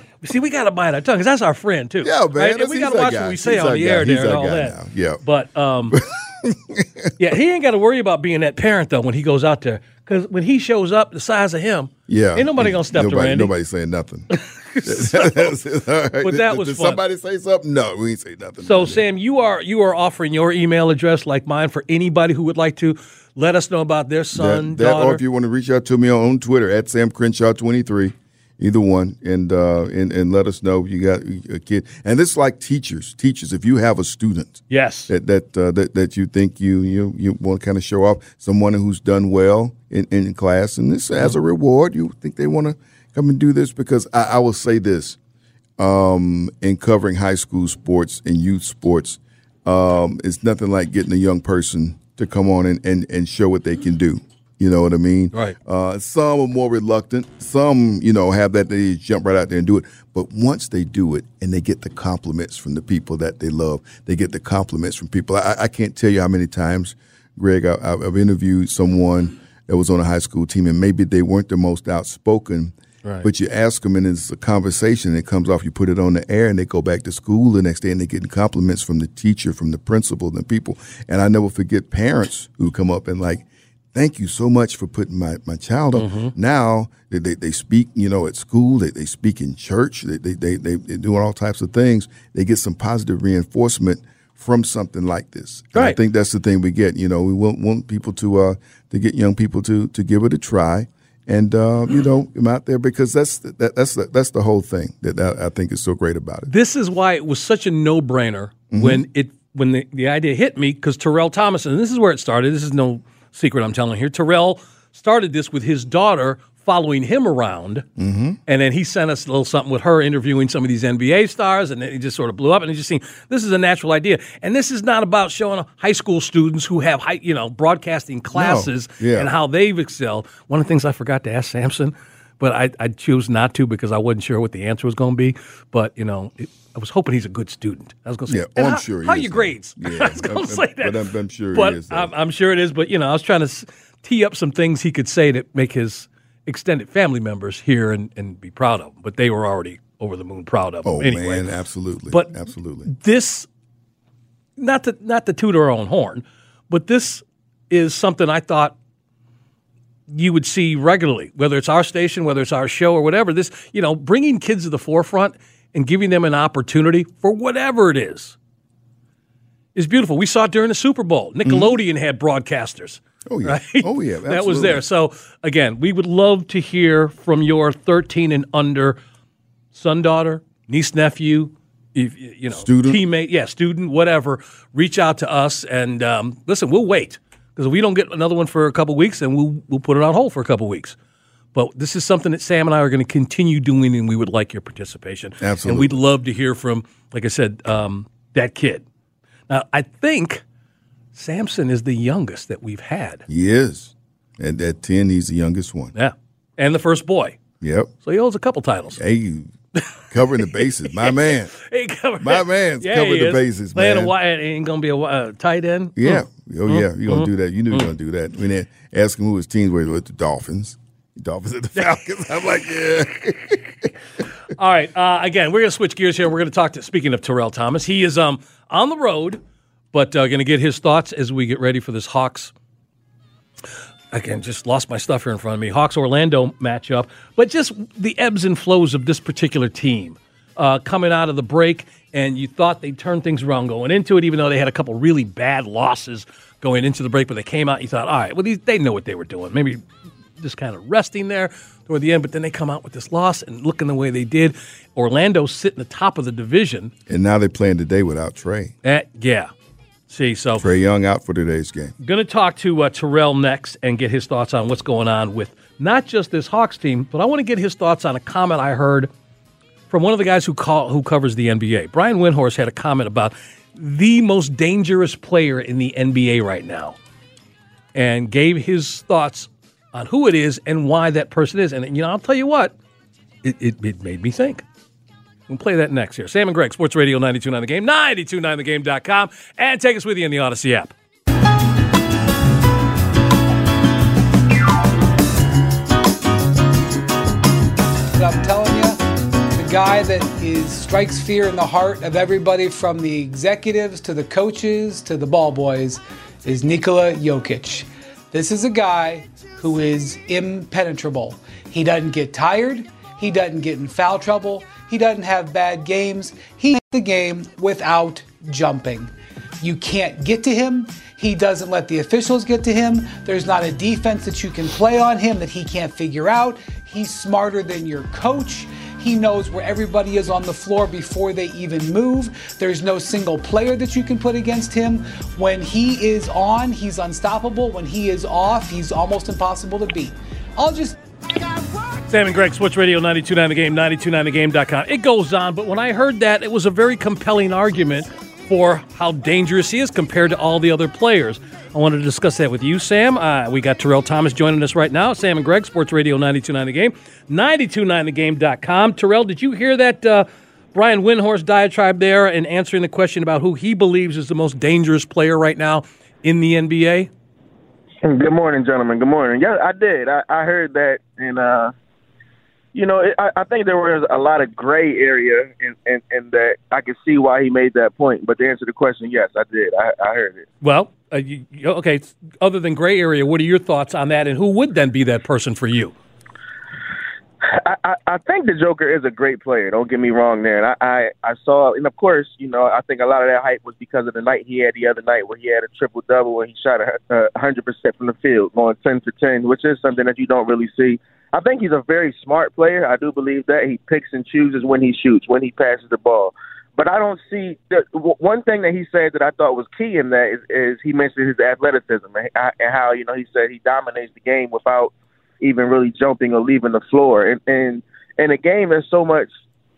see, we got to bite our tongue because that's our friend too. Yeah, man. Right? And we got to watch guy. what we say He's on the guy. air He's there and all that. Yeah. But um, yeah, he ain't got to worry about being that parent though when he goes out there because when he shows up the size of him, Yeah. ain't nobody gonna step nobody, to Randy. Nobody's saying nothing. but that was Did fun. somebody say something? No, we ain't say nothing. So. Sam, you are you are offering your email address like mine for anybody who would like to let us know about their son, that, that daughter. or if you want to reach out to me on, Twitter at Sam Crenshaw twenty three, either one, and uh, and and let us know you got a kid. And it's like teachers, teachers. If you have a student yes, that that uh, that that you think you you you want to kind of show off someone who's done well in, in class, and this as a reward, you think they want to come and do this because I, I will say this um, in covering high school sports and youth sports, um, it's nothing like getting a young person to come on and, and, and show what they can do. You know what I mean? Right. Uh, some are more reluctant. Some, you know, have that they jump right out there and do it. But once they do it and they get the compliments from the people that they love, they get the compliments from people. I, I can't tell you how many times, Greg, I, I've interviewed someone that was on a high school team and maybe they weren't the most outspoken. Right. But you ask them, and it's a conversation. And it comes off. You put it on the air, and they go back to school the next day, and they're getting compliments from the teacher, from the principal, and the people. And I never forget parents who come up and like, "Thank you so much for putting my, my child on." Mm-hmm. Now they, they they speak, you know, at school. They they speak in church. They they they they they're doing all types of things. They get some positive reinforcement from something like this. And I think that's the thing we get. You know, we want want people to uh to get young people to to give it a try and uh, you know I'm out there because that's that, that's the, that's the whole thing that, that I think is so great about it. this is why it was such a no brainer Mm-hmm. when it when the, the idea hit me because Terrell Thomas and this is where it started. This is no secret I'm telling here. Terrell started this with his daughter following him around, Mm-hmm. and then he sent us a little something with her interviewing some of these NBA stars, and then he just sort of blew up. And it just seemed this is a natural idea, and this is not about showing high school students who have high, you know broadcasting classes Yeah. and how they've excelled. One of the things I forgot to ask Samson, but I, I choose not to because I wasn't sure what the answer was going to be. But you know, it, I was hoping he's a good student. I was going to say, Yeah, I'm how, sure he How is, your grades? Yeah, I was going I'm- to say that, but I'm- I'm sure But is. I'm, I'm sure it is. But you know, I was trying to tee up some things he could say to make his extended family members here and, and be proud of him. But they were already over the moon proud of him Oh anyway. man, absolutely, But- absolutely. this not to not to toot our own horn, but this is something I thought you would see regularly, whether it's our station, whether it's our show or whatever. This, you know, bringing kids to the forefront and giving them an opportunity for whatever it is is beautiful. We saw it during the Super Bowl. Mm-hmm. Nickelodeon had broadcasters. Oh yeah, Right? oh yeah, that was there. So again, we would love to hear from your 13 and under son, daughter, niece, nephew, if, you know, Student. teammate, yeah, student, whatever. Reach out to us and um, listen. We'll wait because if we don't get another one for a couple weeks, then we'll we'll put it on hold for a couple weeks. But this is something that Sam and I are going to continue doing, and we would like your participation. Absolutely. And we'd love to hear from, like I said, um, that kid. Now, I think Samson is the youngest that we've had. He is, and at ten, he's the youngest one. Yeah. And the first boy. Yep. So he holds a couple titles. Hey, covering the bases, my man. He covered, My man's yeah, covered he the bases, Playing man. a wide, ain't going to be a uh, tight end. Yeah. Oh yeah, Mm-hmm. you're gonna do that. You knew you were gonna do that. When they ask him who his teams were with the Dolphins. The Dolphins and the Falcons. I'm like, yeah. All right. Uh, again, we're going to switch gears here. We're going to talk to, speaking of Terrell Thomas, he is um, on the road, but uh, going to get his thoughts as we get ready for this Hawks. Again, just lost my stuff here in front of me. Hawks Orlando matchup, but just the ebbs and flows of this particular team uh, coming out of the break, and you thought they'd turn things around going into it, even though they had a couple really bad losses going into the break. But they came out, and you thought, all right, well, these, they know what they were doing. Maybe just kind of resting there toward the end, but then they come out with this loss and looking the way they did. Orlando sitting the top of the division. And now they're playing today without Trae. At, yeah. See, so Trae Young out for today's game. Going to talk to uh, Terrell next and get his thoughts on what's going on with not just this Hawks team, but I want to get his thoughts on a comment I heard from one of the guys who call, who covers the NBA. Brian Windhorst had a comment about the most dangerous player in the NBA right now, and gave his thoughts on who it is and why that person is. And you know, I'll tell you what, it, it, it made me think. We'll play that next here. Sam and Greg, Sports Radio 929 The Game, 929thegame.com, and take us with you in the Odyssey app. I'm telling you, the guy that is strikes fear in the heart of everybody from the executives to the coaches to the ball boys is Nikola Jokic. This is a guy who is impenetrable. He doesn't get tired. He doesn't get in foul trouble. He doesn't have bad games. He the game without jumping. You can't get to him. He doesn't let the officials get to him. There's not a defense that you can play on him that he can't figure out. He's smarter than your coach. He knows where everybody is on the floor before they even move. There's no single player that you can put against him. When he is on, he's unstoppable. When he is off, he's almost impossible to beat. I'll just. Sam and Greg, Sports Radio 929 The Game, 929thegame.com. It goes on, but when I heard that, it was a very compelling argument for how dangerous he is compared to all the other players. I wanted to discuss that with you, Sam. Uh, we got Terrell Thomas joining us right now. Sam and Greg, Sports Radio 929 The Game, 929thegame.com. Terrell, did you hear that uh, Brian Windhorst diatribe there and answering the question about who he believes is the most dangerous player right now in the NBA? Good morning, gentlemen. Good morning. Yeah, I did. I, I heard that, and uh, you know, it, I, I think there was a lot of gray area in, in, in that I could see why he made that point. But to answer the question, yes, I did. I, I heard it. Well, uh, you, okay. Other than gray area, what are your thoughts on that, and who would then be that person for you? I, I, I think the Joker is a great player. Don't get me wrong there. And I, I, I saw, and of course, you know, I think a lot of that hype was because of the night he had the other night where he had a triple double and he shot a hundred percent from the field, going ten for ten, which is something that you don't really see. I think he's a very smart player. I do believe that he picks and chooses when he shoots, when he passes the ball. But I don't see the one thing that he said that I thought was key in that is, is he mentioned his athleticism and how you know he said he dominates the game without even really jumping or leaving the floor. And and and a game is so much